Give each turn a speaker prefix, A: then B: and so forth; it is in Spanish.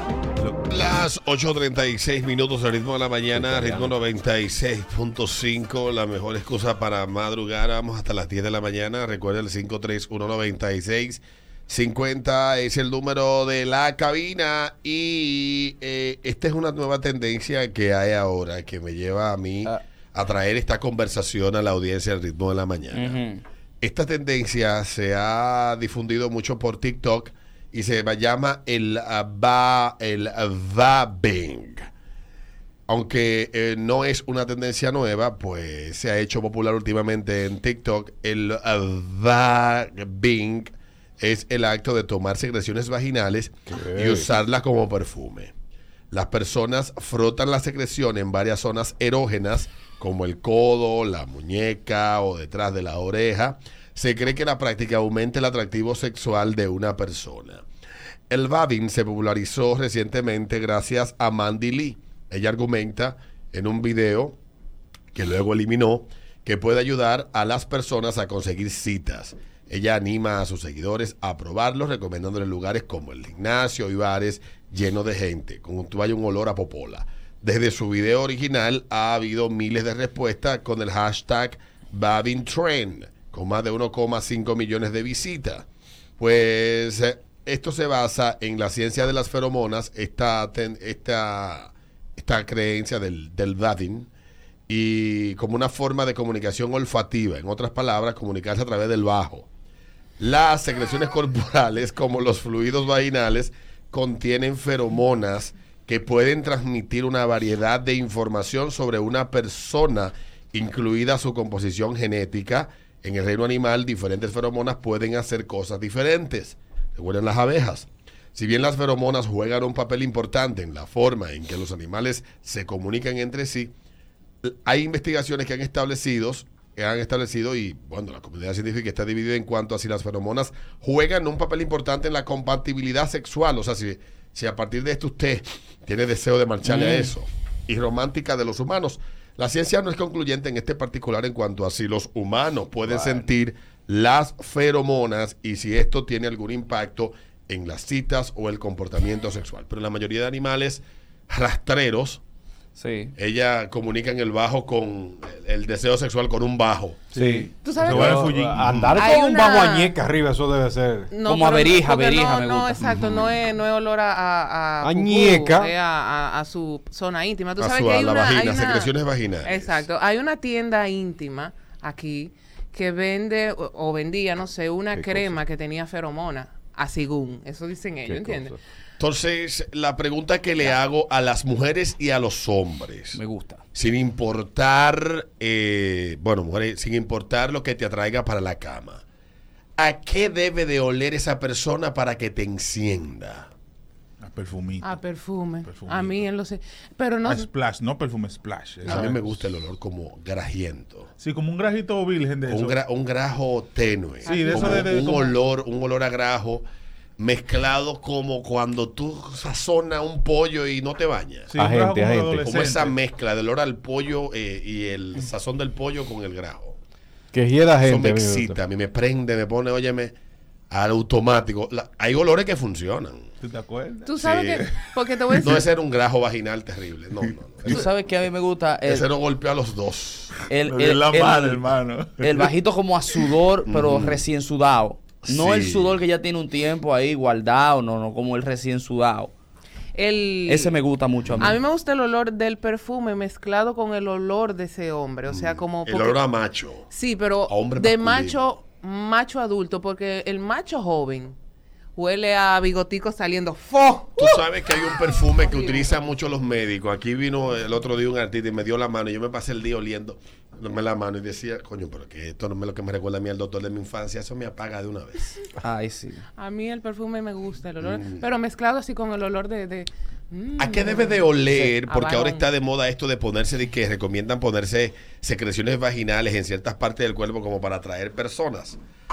A: Son las 8.36 minutos al ritmo de la mañana, ritmo 96.5, la mejor excusa para madrugar. Vamos hasta las 10 de la mañana. Recuerda el 5319650 es el número de la cabina. Y eh, esta es una nueva tendencia que hay ahora que me lleva a mí a traer esta conversación a la audiencia al ritmo de la mañana. Esta tendencia se ha difundido mucho por TikTok y se va- llama el ah, va el ah, vaping. Aunque eh, no es una tendencia nueva, pues se ha hecho popular últimamente en TikTok. El ah, vaping es el acto de tomar secreciones vaginales y usarlas como perfume. Las personas frotan la secreción en varias zonas erógenas, como el codo, la muñeca o detrás de la oreja. Se cree que la práctica aumenta el atractivo sexual de una persona. El vabbing se popularizó recientemente gracias a Mandy Lee. Ella argumenta en un video que luego eliminó, que puede ayudar a las personas a conseguir citas. Ella anima a sus seguidores a probarlos, recomendándoles lugares como el gimnasio y bares llenos de gente, con tú hay un olor a popola. Desde su video original ha habido miles de respuestas con el hashtag BabinTrend, con más de 1,5 millones de visitas. Pues eh, esto se basa en la ciencia de las feromonas, esta, ten- esta, esta creencia del, del Babin y como una forma de comunicación olfativa, en otras palabras, comunicarse a través del bajo. Las secreciones corporales, como los fluidos vaginales, contienen feromonas que pueden transmitir una variedad de información sobre una persona, incluida su composición genética. En el reino animal, diferentes feromonas pueden hacer cosas diferentes. Recuerden las abejas. Si bien las feromonas juegan un papel importante en la forma en que los animales se comunican entre sí, hay investigaciones que han establecido, que han establecido y bueno, la comunidad científica está dividida en cuanto a si las feromonas juegan un papel importante en la compatibilidad sexual, o sea, si, si a partir de esto usted tiene deseo de marcharle a
B: Mm.
A: eso y romántica de los humanos. La ciencia no es concluyente en este particular en cuanto a si los humanos pueden sentir las feromonas y si esto tiene algún impacto en las citas o el comportamiento sexual. Pero la mayoría de animales rastreros,
C: sí.
A: ella comunican el bajo con el, el deseo sexual con un bajo.
D: Sí.
E: Tú sabes
D: Pero
E: que-
D: andar
E: Hay
D: con un
E: una-
D: bajo añeca arriba, eso debe ser.
E: No, pero- porque no, no, exacto, no es, no es olor a... A, a,
D: A
E: pupú,
D: ñeca.
E: eh, a, a- a su zona íntima. Tú
A: A
E: sabes
A: su-
E: que
A: a
E: hay
A: la
E: una, hay
A: vagina,
E: una-
A: secreciones vaginales.
E: Exacto. Hay una tienda íntima aquí que vende o, o vendía, no sé, una
A: ¿Qué
E: crema que tenía feromona, a según. Eso dicen ellos,
A: ¿Qué
E: ¿entiendes?
A: Entonces, la pregunta que le hago a las mujeres y a los hombres. Me
C: gusta.
A: Sin importar, eh, bueno, mujeres, sin importar lo que te atraiga para la cama. ¿A qué debe de oler esa persona para que te encienda?
F: A perfumito.
E: A perfume. A mí, él lo sé. Pero Ah,
A: Ah,
E: no...
F: A splash, no perfume splash.
A: A mí me gusta el olor como grajiento.
F: Sí, como un grajito virgen de
A: Un,
F: eso.
A: gra- un grajo tenue.
F: Sí, de eso
A: Como
F: de- de-
A: un
F: como-
A: olor, un olor a grajo mezclado como cuando tú sazonas un pollo y no te bañas.
F: Sí, un Agente, grajo como de agente.
A: Como
F: adolescente.
A: esa mezcla del olor al pollo eh, y el sazón del pollo con el grajo.
D: Que hiera
A: Eso me
D: gente. a mí me gusta.
A: excita, a mí me prende, me pone, óyeme, al automático. La- hay olores que funcionan.
F: ¿Tú te acuerdas?
E: Tú sabes que... Porque te voy a decir...
A: No ese era un grajo vaginal terrible. No, no, no.
C: Tú sabes que a mí me gusta el,
A: Ese no golpeó a los dos.
C: el,
A: Me dio la madre,
F: hermano.
C: el bajito como a sudor, pero
A: Ujú.
C: recién sudado. No el
A: Sí.
C: sudor que ya tiene un tiempo ahí guardado, no, no, como el recién sudado.
E: El...
C: Ese me gusta mucho a mí.
E: A mí me gusta el olor del perfume mezclado con el olor de ese hombre. O sea, como...
A: Mm, El
E: porque-
A: olor a macho.
E: Sí, pero
A: A hombre
E: de
A: masculino.
E: macho, macho adulto, porque el macho joven huele a bigotico saliendo ¡Fo!
A: Tú sabes que hay un perfume que utilizan mucho los médicos. Aquí vino el otro día un artista y me dio la mano. Y yo me pasé el día oliendo dándome la mano y decía, coño, pero que esto no es lo que me recuerda a mí al doctor de mi infancia. Eso me apaga de una vez.
C: Ay, sí.
E: A mí el perfume me gusta, el olor,
A: Mm.
E: pero mezclado así con el olor de... de- mm.
A: ¿A qué debe de oler?
E: Sí, a
A: Porque ahora
E: varón.
A: está de moda esto de ponerse, de que recomiendan ponerse secreciones vaginales en ciertas partes del cuerpo como para atraer personas.